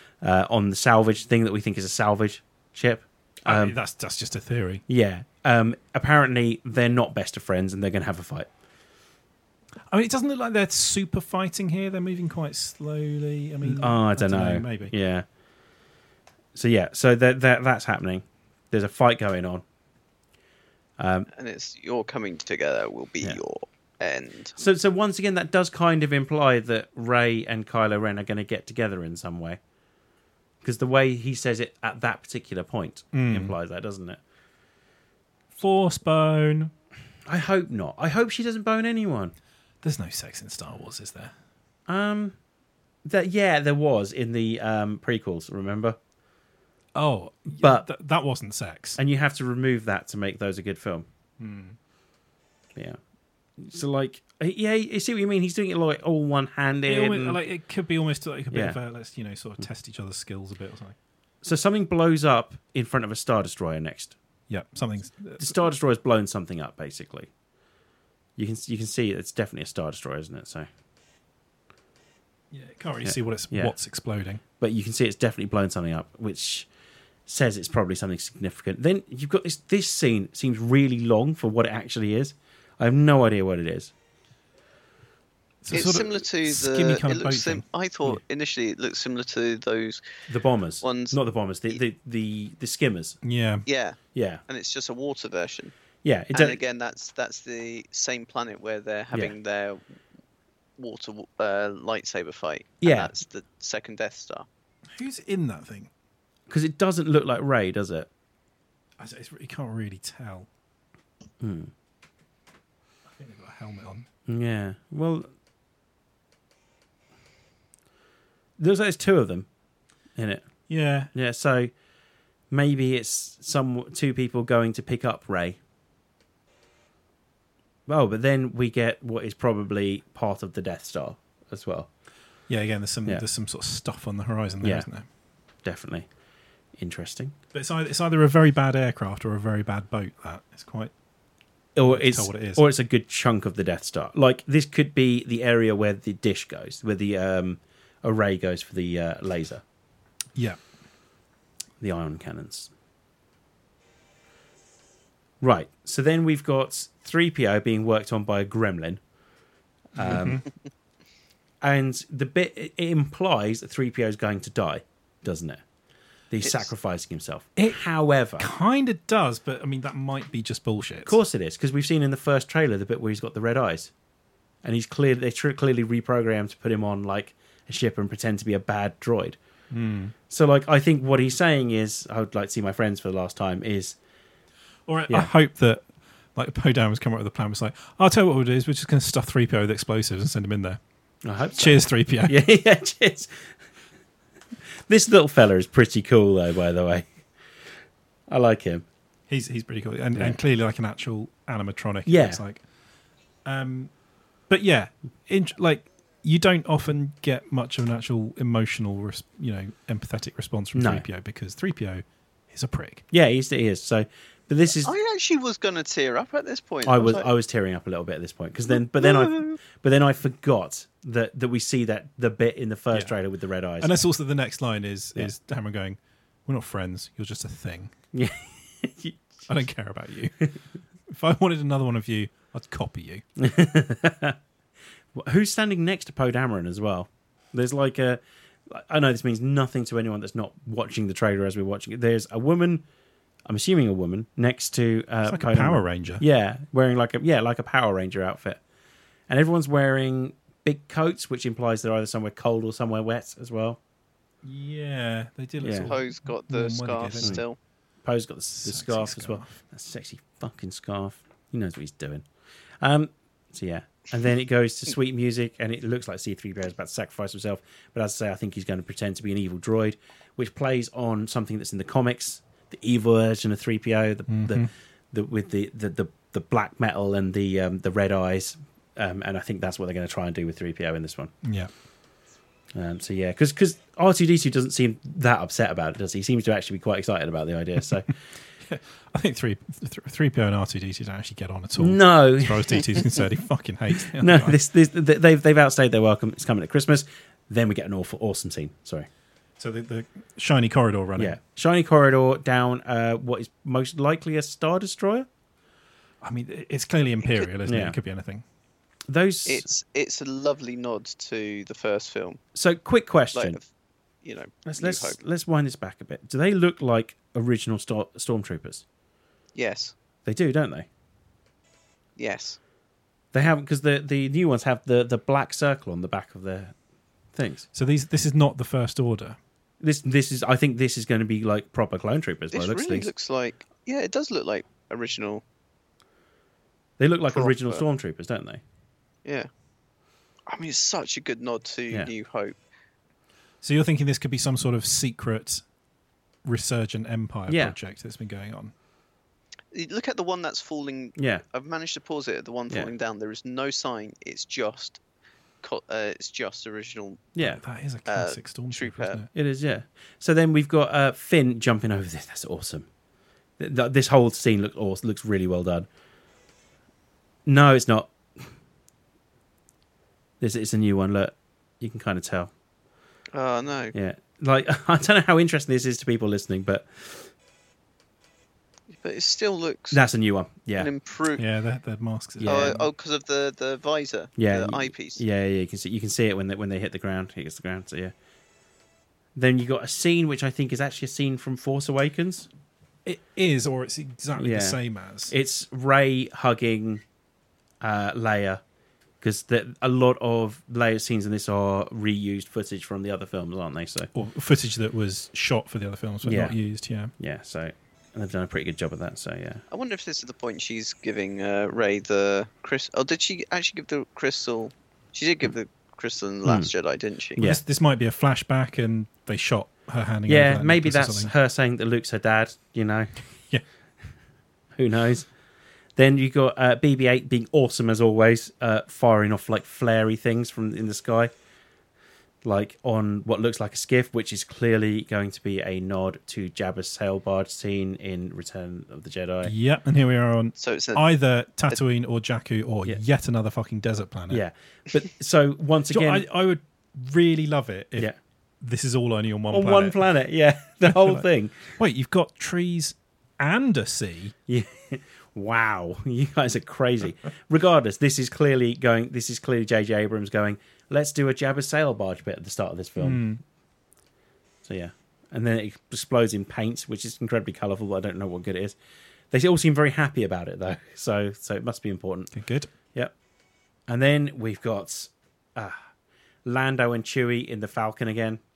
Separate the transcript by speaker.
Speaker 1: uh, on the salvage thing that we think is a salvage ship.
Speaker 2: he? I mean, that's that's just a theory.
Speaker 1: Yeah. Um, apparently, they're not best of friends, and they're going to have a fight.
Speaker 2: I mean, it doesn't look like they're super fighting here. They're moving quite slowly. Mm, I mean,
Speaker 1: Oh, I don't, know.
Speaker 2: Maybe.
Speaker 1: Yeah. So yeah, so that that that's happening. There's a fight going on.
Speaker 3: and it's your coming together will be
Speaker 1: Yeah.
Speaker 3: your end.
Speaker 1: So so once again, that does kind of imply that Ray and Kylo Ren are going to get together in some way, because the way he says it at that particular point implies that, doesn't it?
Speaker 2: Force bone.
Speaker 1: I hope not. I hope she doesn't bone anyone.
Speaker 2: There's no sex in Star Wars, is there?
Speaker 1: Um, that yeah, there was in the um prequels. Remember.
Speaker 2: Oh, y-
Speaker 1: But-
Speaker 2: th- that wasn't sex. Hmm.
Speaker 1: and you have to remove that to make those a good film. Yeah. So like, yeah, you see what you mean. He's doing it like all one-handed.
Speaker 2: It, almost,
Speaker 1: and-
Speaker 2: like, it could be almost like a bit
Speaker 1: Yeah.
Speaker 2: of a let's you know sort of test each other's skills a bit or something.
Speaker 1: so something blows up in front of a star destroyer next.
Speaker 2: Yeah, something's
Speaker 1: The star destroyer's blown something up, basically. You can you can see it's definitely a star destroyer, isn't it? So,
Speaker 2: uh, yeah, can't really
Speaker 1: Yeah.
Speaker 2: see what it's
Speaker 1: Yeah.
Speaker 2: what's exploding.
Speaker 1: but you can see it's definitely blown something up, which says it's probably something significant. Then you've got this. This scene seems really long for what it actually is. I have no idea what it is.
Speaker 2: a
Speaker 3: It's
Speaker 2: sort of
Speaker 3: similar to
Speaker 2: skimmy
Speaker 3: the.
Speaker 2: kind
Speaker 3: it
Speaker 2: of boat
Speaker 3: looks sim-
Speaker 2: thing.
Speaker 3: I thought initially it looked similar to those.
Speaker 1: The bombers,
Speaker 3: One's-
Speaker 1: not the bombers. The the the, the skimmers.
Speaker 2: Yeah,
Speaker 3: Yeah,
Speaker 1: Yeah,
Speaker 3: and it's just a water version.
Speaker 1: yeah. It
Speaker 3: and
Speaker 1: don't-
Speaker 3: again, that's that's the same planet where they're having their water uh, lightsaber fight. and
Speaker 1: Yeah.
Speaker 3: that's the second Death Star.
Speaker 2: who's in that thing?
Speaker 1: because it doesn't look like Ray, does it?
Speaker 2: I don't- it's, you can't really tell.
Speaker 1: Hmm.
Speaker 2: I think they've got a helmet on.
Speaker 1: Yeah. Well, there's there's two of them in it.
Speaker 2: Yeah,
Speaker 1: Yeah. So maybe it's some two people going to pick up Ray. Oh, but then we get what is probably part of the Death Star as well.
Speaker 2: yeah. Again, there's some
Speaker 1: Yeah.
Speaker 2: there's some sort of stuff on the horizon there,
Speaker 1: Yeah.
Speaker 2: not there?
Speaker 1: Definitely interesting.
Speaker 2: But it's either, it's either a very bad aircraft or a very bad boat. That it's quite
Speaker 1: or
Speaker 2: Can't
Speaker 1: it's
Speaker 2: tell what it is.
Speaker 1: or it's a good chunk of the Death Star. Like this could be the area where the dish goes, where the um, array goes for the uh, laser,
Speaker 2: yeah.
Speaker 1: the ion cannons. Right. So then we've got three PO being worked on by a gremlin. Um, and the bit it implies that three PO is going to die, doesn't it? That He's
Speaker 3: It's-
Speaker 1: sacrificing himself.
Speaker 2: It-
Speaker 1: However, of
Speaker 2: Kind of does, but I mean that might be just bullshit. Of
Speaker 1: course it is because we've seen in the first trailer the bit where he's got the red eyes, and he's clearly they tr- clearly reprogrammed to put him on like a ship and pretend to be a bad droid. So like I think what he's saying is I would like to see my friends for the last time is
Speaker 2: Or I- I
Speaker 1: Yeah.
Speaker 2: hope that like Poe Dameron has come up with a plan. It's like, I'll tell you what we'll do is we're just going to stuff three PO with explosives and send him in there.
Speaker 1: I hope so.
Speaker 2: Cheers, three PO.
Speaker 1: yeah yeah cheers. this little fella is pretty cool though by the way. I like him.
Speaker 2: He's he's pretty cool and,
Speaker 1: Yeah.
Speaker 2: and clearly like an actual animatronic. it
Speaker 1: Yeah.
Speaker 2: looks like, um, but yeah, in, like you don't often get much of an actual emotional, res- you know, empathetic response from
Speaker 1: No.
Speaker 2: three PO because three PO is a prick.
Speaker 1: Yeah, he's he is. So but this is
Speaker 3: I actually Oh, was going to tear up at this point.
Speaker 1: I was
Speaker 3: like,
Speaker 1: I was tearing up a little bit at this point because then but then I but then I forgot that that we see that the bit in the first
Speaker 2: Yeah.
Speaker 1: trailer with the red eyes.
Speaker 2: And that's also the next line is
Speaker 1: Yeah.
Speaker 2: is Dameron going, "We're not friends. You're just a thing.
Speaker 1: Yeah.
Speaker 2: I don't care about you. if I wanted another one of you, I'd copy you."
Speaker 1: Who's standing next to Poe Dameron as well? There's like a. I know this means nothing to anyone that's not watching the trailer as we're watching it. There's a woman, I'm assuming a woman, next to uh,
Speaker 2: It's like
Speaker 1: Poe
Speaker 2: a Power
Speaker 1: Dameron.
Speaker 2: Ranger.
Speaker 1: Yeah, wearing like a yeah like a Power Ranger outfit, and everyone's wearing big coats, which implies they're either somewhere cold or somewhere wet as well.
Speaker 2: Yeah, they do look
Speaker 1: Yeah.
Speaker 2: sort of-
Speaker 3: Poe's got the
Speaker 2: Warm weather
Speaker 3: scarf
Speaker 2: gift, isn't
Speaker 3: still.
Speaker 1: Poe's got the, the
Speaker 2: Sexy
Speaker 1: scarf, as well.
Speaker 2: scarf.
Speaker 1: That sexy fucking scarf. He knows what he's doing. Um, so yeah, and then it goes to sweet music, and it looks like C-3PO is about to sacrifice himself. But as I say, I think he's going to pretend to be an evil droid, which plays on something that's in the comics, the evil version of 3PO, the, the, the with the, the the the black metal and the um, the red eyes. Um, and I think that's what they're going to try and do with 3PO in this one.
Speaker 2: Yeah.
Speaker 1: Um, so yeah, because because R2D2 doesn't seem that upset about it, does he? He seems to actually be quite excited about the idea. So
Speaker 2: I think three three PO and R two D two don't actually get on at all.
Speaker 1: no,
Speaker 2: As far as D 2s concerned, he fucking hates. the other
Speaker 1: no,
Speaker 2: guy.
Speaker 1: this, this th- they've they've outstayed their welcome. It's coming at Christmas. Then we get an awful awesome scene. Sorry,
Speaker 2: So the, the shiny corridor running.
Speaker 1: Yeah, shiny corridor down uh, what is most likely a star destroyer.
Speaker 2: I mean, it- it's clearly imperial, isn't it?
Speaker 1: Yeah.
Speaker 2: It could be anything.
Speaker 1: Those.
Speaker 3: It's it's a lovely nod to the first film,
Speaker 1: so, quick question.
Speaker 3: like you know,
Speaker 1: let's
Speaker 3: New
Speaker 1: let's
Speaker 3: Hope.
Speaker 1: let's wind this back a bit. Do they look like original star- stormtroopers?
Speaker 3: Yes,
Speaker 1: They do, don't they?
Speaker 3: yes,
Speaker 1: They have because the the new ones have the the black circle on the back of their things.
Speaker 2: So these this is not the first order.
Speaker 1: This this is I think this is going to be like proper clone troopers. By
Speaker 3: this
Speaker 1: the looks of
Speaker 3: really
Speaker 1: things.
Speaker 3: looks like yeah, it does look like original.
Speaker 1: they look like original
Speaker 3: proper.
Speaker 1: stormtroopers, don't they?
Speaker 3: Yeah, I mean, it's such a good nod to
Speaker 1: Yeah.
Speaker 3: New Hope.
Speaker 2: So you're thinking this could be some sort of secret resurgent empire
Speaker 1: Yeah.
Speaker 2: project that's been going on.
Speaker 3: You Look at the one that's falling.
Speaker 1: Yeah,
Speaker 3: I've managed to pause it at the one
Speaker 1: Yeah.
Speaker 3: falling down. There is no sign. It's just, co- uh, it's just original.
Speaker 1: yeah,
Speaker 2: That is a classic stormtrooper,
Speaker 3: Uh, trooper.
Speaker 2: isn't it?
Speaker 1: it is. Yeah. So then we've got uh, Finn jumping over this. That's awesome. Th- th- this whole scene look awesome. Looks really well done. No, it's not. This it's a new one. Look, you can kind of tell. Ah,
Speaker 3: Oh no!
Speaker 1: Yeah, like I don't know how interesting this is to people listening, but
Speaker 3: But it still looks
Speaker 1: that's a new one.
Speaker 3: an
Speaker 1: Yeah,
Speaker 3: improved.
Speaker 2: Yeah, their, their masks.
Speaker 1: Yeah.
Speaker 3: Oh, oh, because of the the visor.
Speaker 1: Yeah,
Speaker 3: the
Speaker 1: you-
Speaker 3: eyepiece.
Speaker 1: Yeah, yeah, you can see you can see it when they, when they hit the ground. It hits the ground. So yeah. Then you got a scene which I think is actually a scene from Force Awakens.
Speaker 2: It is, or it's exactly
Speaker 1: Yeah.
Speaker 2: the same as.
Speaker 1: It's Ray hugging uh, Leia because a lot of Leia scenes in this are reused footage from the other films, aren't they? So
Speaker 2: or footage that was shot for the other films but
Speaker 1: Yeah.
Speaker 2: not used. Yeah.
Speaker 1: yeah, so and they've done a pretty good job of that. So yeah,
Speaker 3: I wonder if this is the point she's giving uh, Ray the crystal. Oh, did she actually give the crystal? She did give the crystal
Speaker 2: Hmm.
Speaker 3: in the Last Jedi, didn't she?
Speaker 1: Yeah.
Speaker 2: This, this might be a flashback, and they shot her handing. over
Speaker 1: yeah,
Speaker 2: that
Speaker 1: maybe
Speaker 2: necklace or
Speaker 1: that's
Speaker 2: something.
Speaker 1: her saying that Luke's her dad. You know,
Speaker 2: Yeah.
Speaker 1: who knows? Then you got uh, BB-8 being awesome as always, uh, firing off like flary things from in the sky, like on what looks like a skiff, which is clearly going to be a nod to Jabba's sail barge scene in Return of the Jedi.
Speaker 2: Yep, and here we are on
Speaker 3: So it's a,
Speaker 2: either Tatooine or Jakku or
Speaker 1: Yeah.
Speaker 2: yet another fucking desert planet.
Speaker 1: Yeah, but so once
Speaker 2: Do you-
Speaker 1: again,
Speaker 2: I, I would really love it if
Speaker 1: yeah,
Speaker 2: this is all only on one
Speaker 1: on
Speaker 2: planet.
Speaker 1: one planet, yeah, the whole
Speaker 2: Like-
Speaker 1: thing.
Speaker 2: Wait, you've got trees and a sea.
Speaker 1: Yeah. Wow, you guys are crazy. Regardless, this is clearly going. This is clearly J.J. Abrams going. Let's do a Jabba sail barge bit at the start of this film. So yeah, and then it explodes in paints, which is incredibly colourful. But I don't know what good it is. They all seem very happy about it though, so so it must be important.
Speaker 2: Good.
Speaker 1: Yep. And then we've got uh, Lando and Chewie in the Falcon again.